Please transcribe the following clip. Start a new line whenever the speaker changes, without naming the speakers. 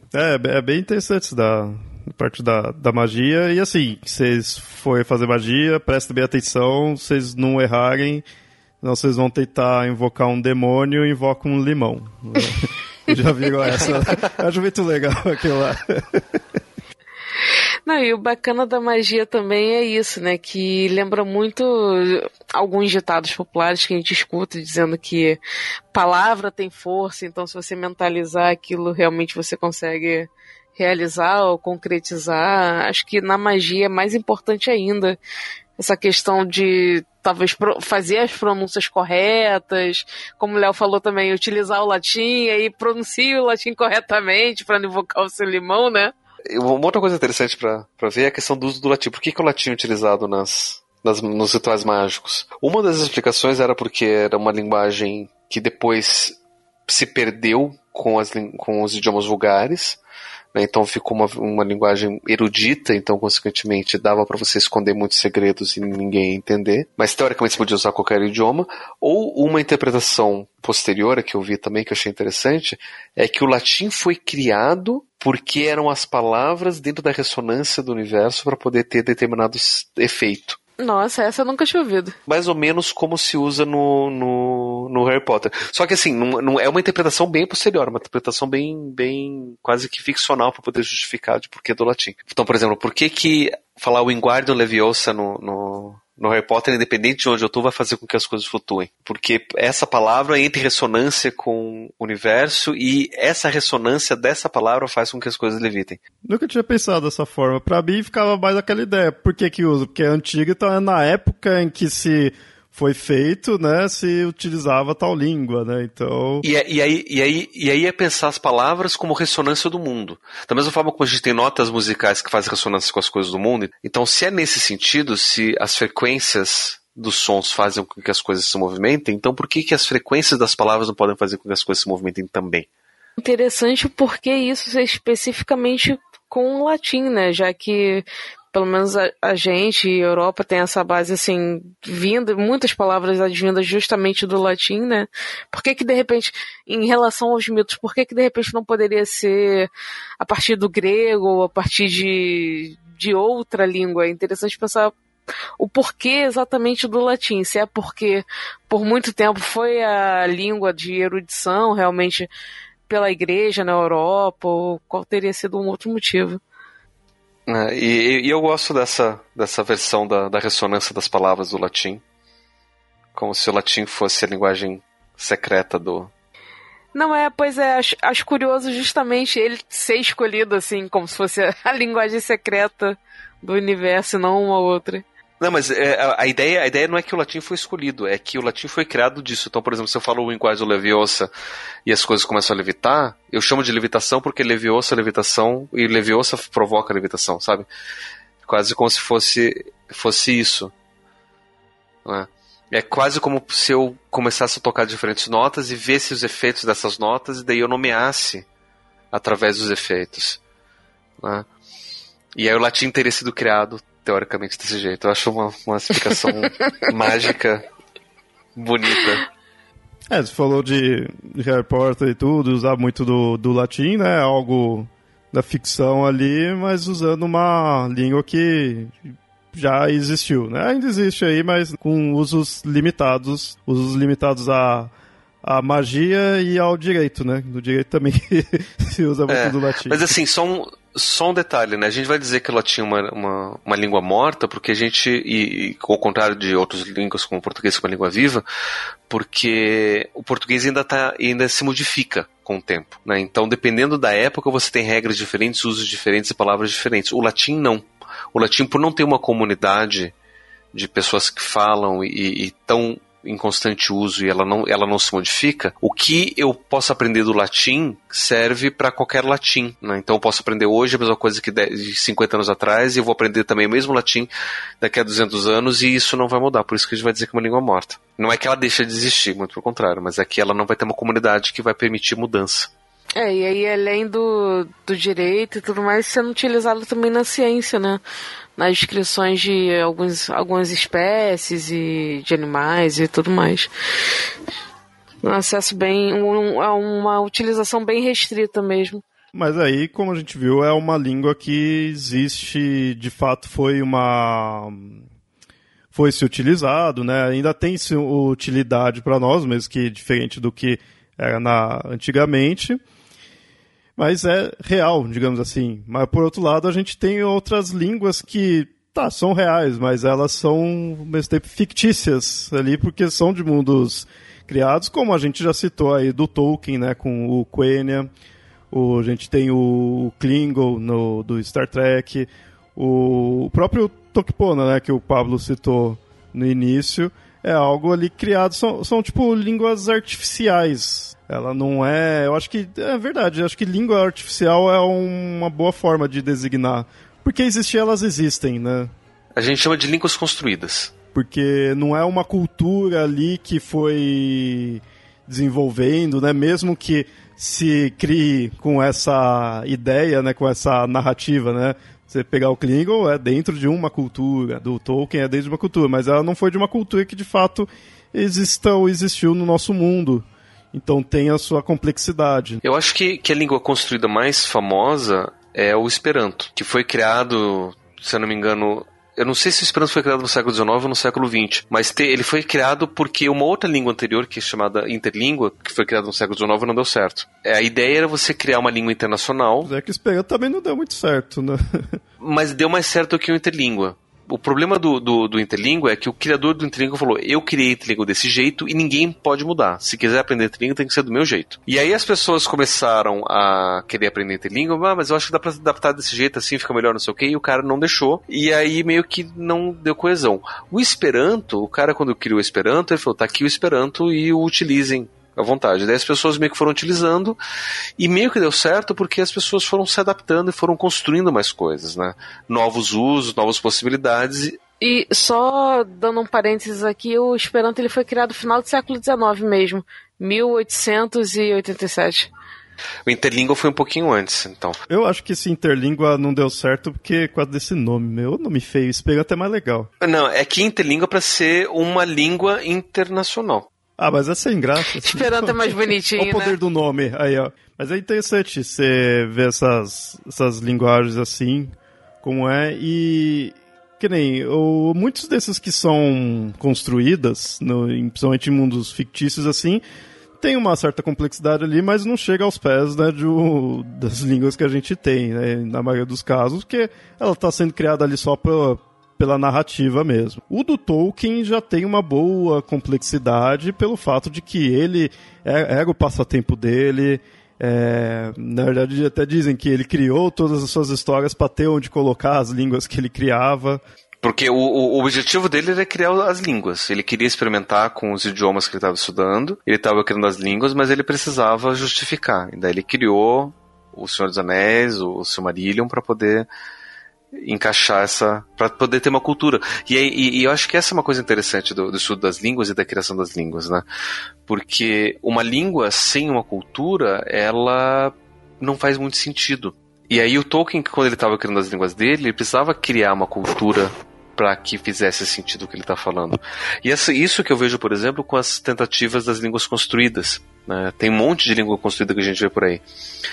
É, é bem interessante isso da, parte da, da magia. E assim, vocês forem fazer magia, prestem bem atenção, vocês não errarem, senão vocês vão tentar invocar um demônio e invocam um limão. Já viram essa? Acho muito legal aquilo lá.
Não, e o bacana da magia também é isso, né? Que lembra muito alguns ditados populares que a gente escuta dizendo que palavra tem força, então se você mentalizar aquilo, realmente você consegue realizar ou concretizar, acho que na magia é mais importante ainda essa questão de talvez fazer as pronúncias corretas, como o Léo falou também, utilizar o latim e pronuncie o latim corretamente para não invocar o seu limão, né?
Uma outra coisa interessante para ver é a questão do uso do latim. Por que, que o latim é utilizado nas, nas, nos rituais mágicos? Uma das explicações era porque era uma linguagem que depois se perdeu com, as, com os idiomas vulgares, né? Então ficou uma, uma linguagem erudita, então consequentemente dava para você esconder muitos segredos e ninguém entender. Mas teoricamente você podia usar qualquer idioma. Ou uma interpretação posterior que eu vi também que eu achei interessante é que o latim foi criado porque eram as palavras dentro da ressonância do universo para poder ter determinado efeito.
Nossa, essa eu nunca tinha ouvido.
Mais ou menos como se usa no, no, no Harry Potter. Só que assim, não, não, é uma interpretação bem posterior, uma interpretação bem, bem quase que ficcional para poder justificar de porquê do latim. Então, por exemplo, por que que falar o Wingardium Leviosa no, no, no Harry Potter, independente de onde eu estou, vai fazer com que as coisas flutuem. Porque essa palavra entra em ressonância com o universo e essa ressonância dessa palavra faz com que as coisas levitem.
Nunca tinha pensado dessa forma. Para mim ficava mais aquela ideia. Por que que usa? Porque é antiga, então é na época em que se foi feito, né, se utilizava tal língua, né, então...
E, é, e, aí, e, aí, e aí é pensar as palavras como ressonância do mundo. Da mesma forma como a gente tem notas musicais que fazem ressonância com as coisas do mundo, então se é nesse sentido, se as frequências dos sons fazem com que as coisas se movimentem, então por que, que as frequências das palavras não podem fazer com que as coisas se movimentem também?
Interessante porque isso é especificamente com o latim, né? Já que pelo menos a, a gente e Europa tem essa base assim, vinda, muitas palavras advindas justamente do latim, né? Por que que de repente, em relação aos mitos, por que que de repente não poderia ser a partir do grego ou a partir de, de outra língua? É interessante pensar o porquê exatamente do latim. Se é porque por muito tempo foi a língua de erudição realmente pela igreja na Europa, ou qual teria sido um outro motivo.
É, e, e, eu gosto dessa, dessa versão da, da ressonância das palavras do latim. Como se o latim fosse a linguagem secreta do.
Não é, pois é, acho, acho curioso justamente ele ser escolhido assim, como se fosse a linguagem secreta do universo, não uma outra.
Não, mas é, a, ideia, a ideia não é que o latim foi escolhido, é que o latim foi criado disso. Então, por exemplo, se eu falo o Leviosa e as coisas começam a levitar, eu chamo de levitação porque Leviosa é levitação e Leviosa provoca levitação, sabe? Quase como se fosse, fosse isso. É? é quase como se eu começasse a tocar diferentes notas e visse os efeitos dessas notas e daí eu nomeasse através dos efeitos. É? E aí o latim teria sido criado teoricamente desse jeito. Eu acho uma, uma explicação mágica bonita.
É, você falou de Harry Potter e tudo, usar muito do, do latim, né? Algo da ficção ali, mas usando uma língua que já existiu, né? Ainda existe aí, mas com usos limitados, usos limitados a a magia e ao direito, né? No direito também se usa muito é, do latim.
Mas assim, só um, só um detalhe, né? A gente vai dizer que o latim é uma, uma, uma língua morta, porque a gente, e, e, ao contrário de outras línguas como o português, que é uma língua viva, porque o português ainda, tá, ainda se modifica com o tempo. Né? Então, dependendo da época, você tem regras diferentes, usos diferentes e palavras diferentes. O latim não. O latim, por não ter uma comunidade de pessoas que falam e, e tão em constante uso e ela não, ela não se modifica, o que eu posso aprender do latim serve para qualquer latim. Né? Então eu posso aprender hoje a mesma coisa que de 50 anos atrás e eu vou aprender também o mesmo latim daqui a 200 anos e isso não vai mudar. Por isso que a gente vai dizer que é uma língua morta. Não é que ela deixa de existir, muito pelo contrário, mas é que ela não vai ter uma comunidade que vai permitir mudança.
É, e aí além do, do direito e tudo mais, sendo utilizado também na ciência, né? Nas descrições de alguns, algumas espécies e de animais e tudo mais. Um acesso bem. Um, é uma utilização bem restrita mesmo.
Mas aí, como a gente viu, é uma língua que existe, de fato, foi uma. Foi se utilizado, né? Ainda tem utilidade para nós, mesmo que diferente do que era na, antigamente mas é real, digamos assim. Mas por outro lado, a gente tem outras línguas que tá, são reais, mas elas são ao mesmo tempo fictícias ali, porque são de mundos criados, como a gente já citou aí do Tolkien, né, com o Quenya, o, a gente tem o Klingon no, do Star Trek, o, o próprio Tokpona, né, que o Pablo citou no início, é algo ali criado, são, são tipo línguas artificiais, ela não é. Eu acho que. É verdade, eu acho que língua artificial é uma boa forma de designar. Porque existir, elas existem, né?
A gente chama de línguas construídas.
Porque não é uma cultura ali que foi desenvolvendo, né? Mesmo que se crie com essa ideia, né? Com essa narrativa, né? Você pegar o Klingon é dentro de uma cultura, do Tolkien é dentro de uma cultura, mas ela não foi de uma cultura que de fato exista ou existiu no nosso mundo. Então tem a sua complexidade.
Eu acho que, que a língua construída mais famosa é o Esperanto, que foi criado, se eu não me engano, eu não sei se o Esperanto foi criado no século XIX ou no século XX, mas te, ele foi criado porque uma outra língua anterior, que é chamada interlíngua, que foi criada no século XIX, não deu certo. É, a ideia era você criar uma língua internacional.
É que o Esperanto também não deu muito certo, né?
mas deu mais certo que o interlíngua o problema do, do, do Interlingua é que o criador do Interlingua falou: eu criei Interlingua desse jeito e ninguém pode mudar. Se quiser aprender Interlingua, tem que ser do meu jeito. E aí as pessoas começaram a querer aprender Interlingua, ah, mas eu acho que dá pra adaptar desse jeito assim, fica melhor, não sei o que, e o cara não deixou. E aí meio que não deu coesão. O Esperanto, o cara quando criou o Esperanto, ele falou: tá aqui o Esperanto e o utilizem à vontade. Daí as pessoas meio que foram utilizando e meio que deu certo porque as pessoas foram se adaptando e foram construindo mais coisas, né? Novos usos, novas possibilidades.
E só dando um parênteses aqui, o Esperanto ele foi criado no final do século XIX mesmo, 1887.
O Interlíngua foi um pouquinho antes, então.
Eu acho que esse Interlíngua não deu certo porque quase desse nome. Meu nome feio, Esperanto até mais legal.
Não, é que Interlíngua é para ser uma língua internacional.
Ah, mas é sem graça.
Esperanto é mais bonitinho,
Olha o poder
né?
do nome aí, ó. Mas é interessante você ver essas, essas linguagens assim, como é, e que nem o, muitos desses que são construídas, no, principalmente em mundos fictícios assim, tem uma certa complexidade ali, mas não chega aos pés né, de, o, das línguas que a gente tem, né, na maioria dos casos, porque ela está sendo criada ali só pra, pela narrativa mesmo. O do Tolkien já tem uma boa complexidade pelo fato de que ele é, era o passatempo dele. É, na verdade, até dizem que ele criou todas as suas histórias para ter onde colocar as línguas que ele criava.
Porque o, o, objetivo dele era criar as línguas. Ele queria experimentar com os idiomas que ele estava estudando. Ele estava criando as línguas, mas ele precisava justificar. E daí ele criou o Senhor dos Anéis, o Silmarillion, para poder encaixar essa. para poder ter uma cultura. E, e, e, eu acho que essa é uma coisa interessante do, do, estudo das línguas e da criação das línguas, né? Porque uma língua sem uma cultura, ela não faz muito sentido. E aí o Tolkien, quando ele estava criando as línguas dele, ele precisava criar uma cultura para que fizesse sentido o que ele está falando. E essa, isso que eu vejo, por exemplo, com as tentativas das línguas construídas. Né? Tem um monte de língua construída que a gente vê por aí.